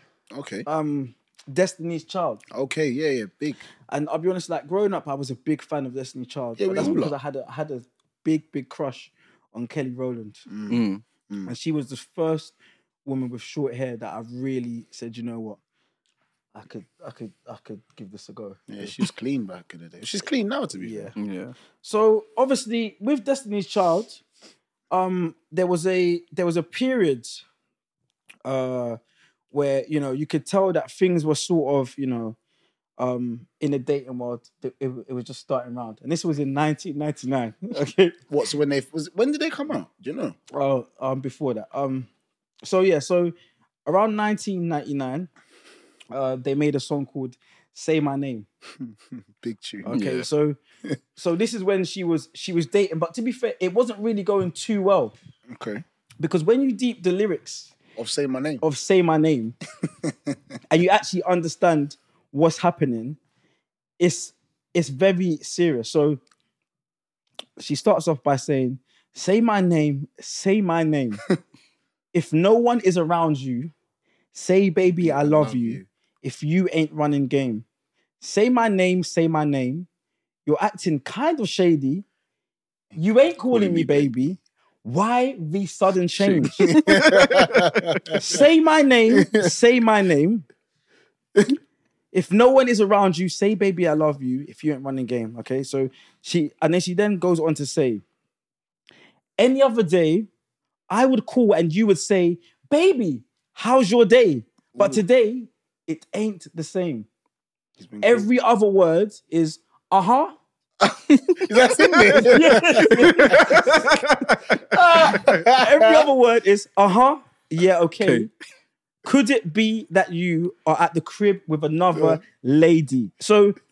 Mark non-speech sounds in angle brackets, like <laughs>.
Okay. um, Destiny's Child. Okay. Yeah. Yeah. Big. And I'll be honest, like growing up, I was a big fan of Destiny's Child. Yeah, but we that's all because are. I had a I had a big big crush on Kelly Rowland, Mm. and she was the first woman with short hair that I really said, you know what. I could, I could, I could give this a go. Yeah. She was clean back in the day. She's clean now, to be Yeah. fair. Yeah. So obviously, with Destiny's Child, um, there was a there was a period, uh, where you know you could tell that things were sort of you know, um, in the dating world, th- it, it was just starting round, and this was in 1999. <laughs> Okay, What's when they was? When did they come out? Do you know? oh, um, before that, um, so yeah, so around 1999, uh, they made a song called "Say My Name." Big tune. Okay, Yeah. so so this is when she was she was dating, but to be fair, it wasn't really going too well Okay. because when you deep the lyrics Of say my name. of "Say My Name" and you actually understand what's happening, it's it's very serious. So she starts off by saying, "Say my name, say my <laughs> name. if no one is around you, say, baby, I love, you. If you ain't running game, say my name, say my name. You're acting kind of shady. You ain't calling, me baby. Why the sudden change? <laughs> say my name, say my name. <laughs> If no one is around you, say baby, I love you. If you ain't running game, okay. So she and then she then goes on to say, any other day, I would call and you would say, baby, how's your day? But today, it ain't the same. He's been clean. Every other word is uh <laughs> huh. That's <laughs> in there. <laughs> Every other word is uh huh. Yeah, okay. Could it be that you are at the crib with another lady? So,